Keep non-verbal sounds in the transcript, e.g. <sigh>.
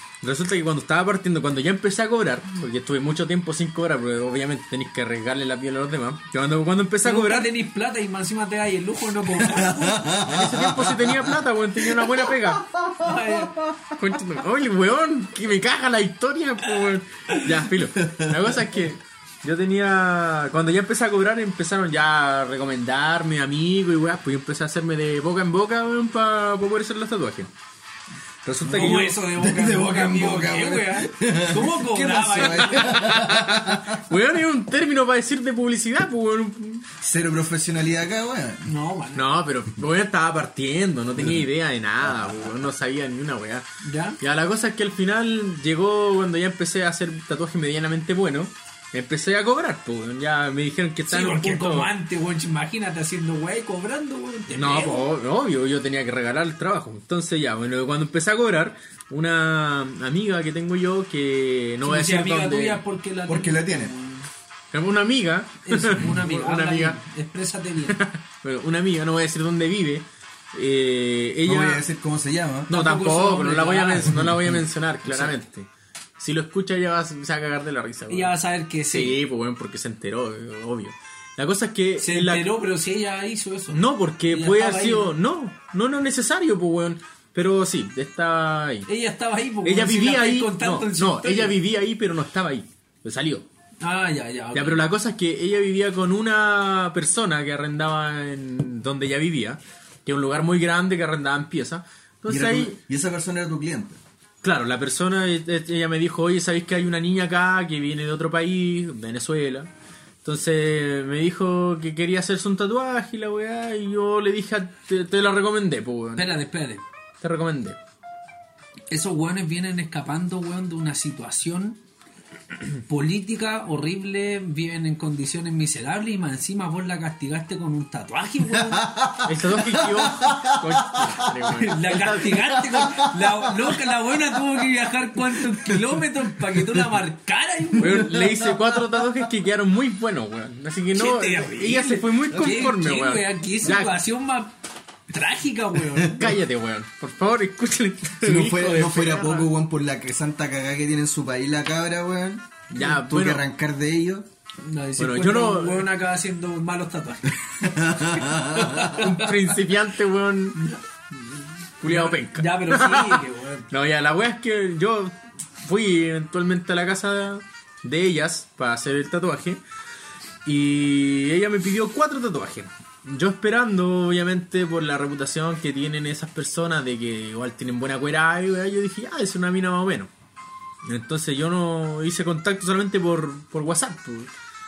Resulta que cuando estaba partiendo, cuando ya empecé a cobrar, porque estuve mucho tiempo sin cobrar, porque obviamente tenéis que arriesgarle la piel a los demás. Yo cuando, cuando empecé a Ahora cobrar, tenéis plata y más encima te dais el lujo de no comprar. en ese tiempo sí tenía plata, weón, tenía una buena pega. Concha tu- Oye, weón, que me caga la historia, po, weón. Ya, filo. La cosa es que yo tenía. Cuando ya empecé a cobrar, empezaron ya a recomendarme amigos y weón. Pues yo empecé a hacerme de boca en boca, weón, para poder hacer los tatuajes. Resulta que ¿Cómo yo. eso de boca, De en boca boca, en amigo? boca, ¿Qué, weón? weón? ¿Cómo ¿Qué cobraba? pasó ahí? <laughs> Weón, es un término para decir de publicidad, pues weón. Cero profesionalidad acá, weón. No, man. No, pero weón estaba partiendo, no tenía idea de nada, weón, no sabía ni una weá. ¿Ya? Ya, la cosa es que al final llegó cuando ya empecé a hacer tatuaje medianamente bueno. Empecé a cobrar, pues, weón. ya me dijeron que Sí, estaba en un porque punto- como antes, weón, imagínate haciendo weón, cobrando, weón. te No, pego. pues, obvio, yo tenía que regalar el trabajo. Entonces ya, bueno, cuando empecé a cobrar, una amiga que tengo yo que no voy a Si decir amiga dónde- tuya porque la Porque <laughs> la tiene. Una amiga, Eso, una amiga. Una habla amiga. bien, Exprésate bien. <laughs> bueno, una amiga, no voy a decir dónde vive. eh, No ella voy a decir cómo se llama. No, Tampoco tampoco, son no, la voy a legales. men- no la voy a <laughs> mencionar, claramente. Si lo escucha, ella va, se va a cagar de la risa. weón. Ella va a saber que sí. Sí, pues bueno, porque se enteró, eh, obvio. La cosa es que. Se la- enteró, pero si ella hizo eso. No, porque Ella puede estaba haber ahí, sido. No, no, no es necesario, pues weón. Pero sí, está ahí. Ella estaba ahí, porque Ella Eh, si la vivía estáis ahí. contando No, en su no, historia. ella vivía ahí, pero no estaba ahí. Pues salió. Ah, ya, ya. Ya, pero la cosa es que ella vivía con una persona que arrendaba en donde ella vivía, que es un lugar muy grande que arrendaba en piezas. Y, Entonces era tu- ahí. y esa persona era tu cliente. Claro, la persona, eh, eh, ella me dijo, oye, ¿sabéis que hay una niña acá que viene de otro país, Venezuela? Entonces me dijo que quería hacerse un tatuaje y la weá, y yo le dije, a- te, te la recomendé, pues weón. Espérate, espérate. Te recomendé. Esos weones vienen escapando, weón, de una situación <clears throat> política horrible, viven en condiciones miserables y más encima vos la castigaste con un tatuaje, weón. El tatuaje que <laughs> yo. Conchale, weón. La castigaste con. La, loca, la buena tuvo que viajar cuántos kilómetros para que tú la marcaras, weón. Weón, le hice cuatro tatuajes que quedaron muy buenos, weón. Así que no. Qué terrible. Ella se fue muy Qué- conforme, qué, weón. weón, Qué Ya, situación más trágica, weón. cállate, weón. Por favor, escúchale. Si no Hijo fuera, de no fuera perra. poco, weón, por la que santa cagada que tiene en su país la cabra, weón. Ya, Tuve que bueno. arrancar de ellos. No, y se Bueno, encuentra yo no- un weón acá haciendo malos <laughs> tatuajes. Un principiante, <laughs> weón. Culiado penca. Ya, pero sí, weón. No, ya, la wea es que yo fui eventualmente a la casa de ellas para hacer el tatuaje. Y ella me pidió cuatro tatuajes. Yo esperando, obviamente, por la reputación que tienen esas personas de que igual tienen buena cuera y weá, yo dije, ah, es una mina más o menos. Entonces yo no hice contacto solamente por, por WhatsApp. pues.